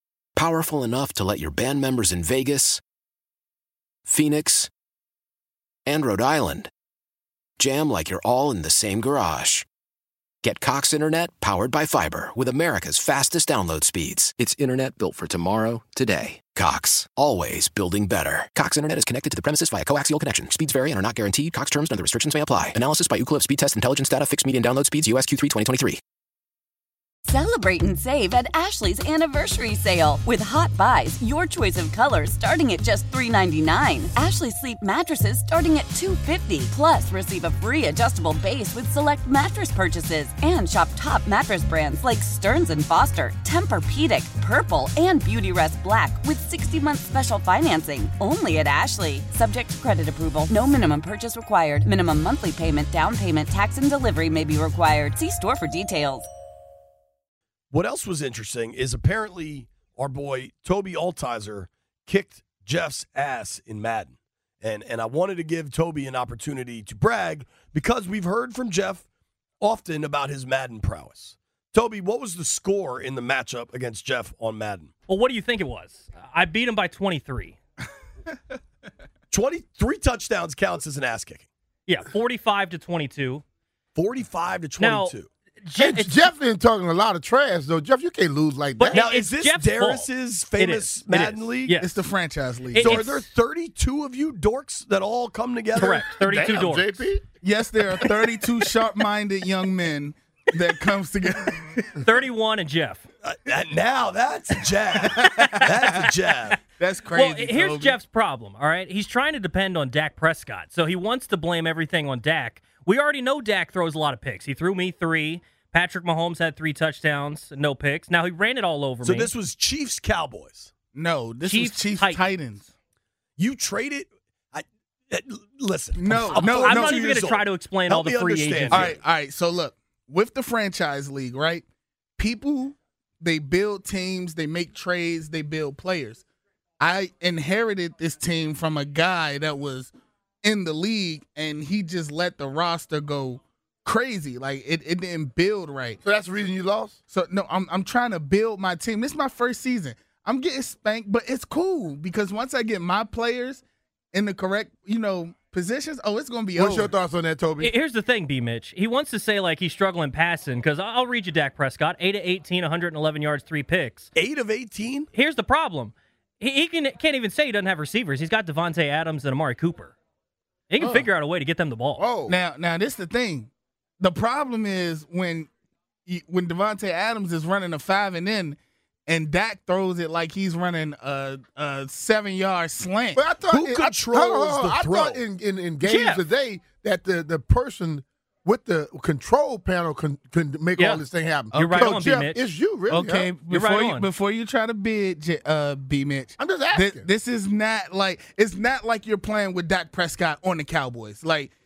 Powerful enough to let your band members in Vegas, Phoenix, and Rhode Island jam like you're all in the same garage. Get Cox Internet powered by fiber with America's fastest download speeds. It's internet built for tomorrow, today. Cox, always building better. Cox Internet is connected to the premises via coaxial connection. Speeds vary and are not guaranteed. Cox terms and other restrictions may apply. Analysis by Ookla Speed Test Intelligence Data. Fixed median download speeds. USQ3 2023. Celebrate and save at Ashley's anniversary sale with hot buys, your choice of colors starting at just $3.99. Ashley Sleep mattresses starting at $2.50. Plus, receive a free adjustable base with select mattress purchases and shop top mattress brands like Stearns and Foster, Tempur-Pedic, Purple, and Beautyrest Black with 60-month special financing only at Ashley. Subject to credit approval, no minimum purchase required. Minimum monthly payment, down payment, tax, and delivery may be required. See store for details. What else was interesting is apparently our boy Toby Altizer kicked Jeff's ass in Madden. And and I wanted to give Toby an opportunity to brag because we've heard from Jeff often about his Madden prowess. Toby, what was the score in the matchup against Jeff on Madden? Well, what do you think it was? I beat him by 23. 23 touchdowns counts as an ass kicking. Yeah, 45 to 22. 45 to 22. Now, Je- Hey, it's- Jeff been talking a lot of trash though. Jeff, you can't lose like But that. now, it- is it's this Jeff's Darius's fault. It famous is. It Madden is. league? Yes. It's the franchise league. It- So are it's- there 32 of you dorks that all come together? Correct. 32 Damn, doors. JP. yes, there are 32 sharp-minded young men that comes together. 31 and Jeff. Uh, that- now that's a jab. that's a jab. That's crazy. well, here's Toby. Jeff's problem, all right? He's trying to depend on Dak Prescott. So he wants to blame everything on Dak. We already know Dak throws a lot of picks. He threw me 3. Patrick Mahomes had 3 touchdowns, no picks. Now he ran it all over So me. this was Chiefs Cowboys. No, this Chiefs was Chiefs Titans. Titans. You traded. I, uh, listen. No, I'm no, I'm 42 not even years gonna try old. to explain Help all the me free understand. agents. All right, all right. So look, with the franchise league, right? People they build teams, they make trades, they build players. I inherited this team from a guy that was in the league and he just let the roster go crazy. Like it, it didn't build right. So that's the reason you lost. So no, I'm I'm trying to build my team. This is my first season. I'm getting spanked, but it's cool because once I get my players in the correct, you know, positions, oh, it's gonna be What's over. your thoughts on that, Toby? Here- Here's the thing, B. Mitch. He wants to say like he's struggling passing because I'll read you Dak Prescott, eight to 18, 111 yards, three picks. Eight of 18? Here's the problem. He, he can, can't even say he doesn't have receivers. He's got Devonte Adams and Amari Cooper. He can figure out a way to get them the ball. Whoa. Now, now this the thing. The problem is when you- when Devonte Adams is running a five and in, and Dak throws it like he's running a, a seven yard slant. But I thought Who it- controls I, hold on, hold on. the I throw? thought in, in, in games Jeff. today that the, the person with the control panel can, can make Yeah. all this thing happen. You're right so on, Jeff, B-Mitch. it's you, really. okay, huh? You're before right you on. before you try to bid, J- uh, B Mitch, I'm just thi- asking. this is not like it's not like you're playing with Dak Prescott on the Cowboys. Like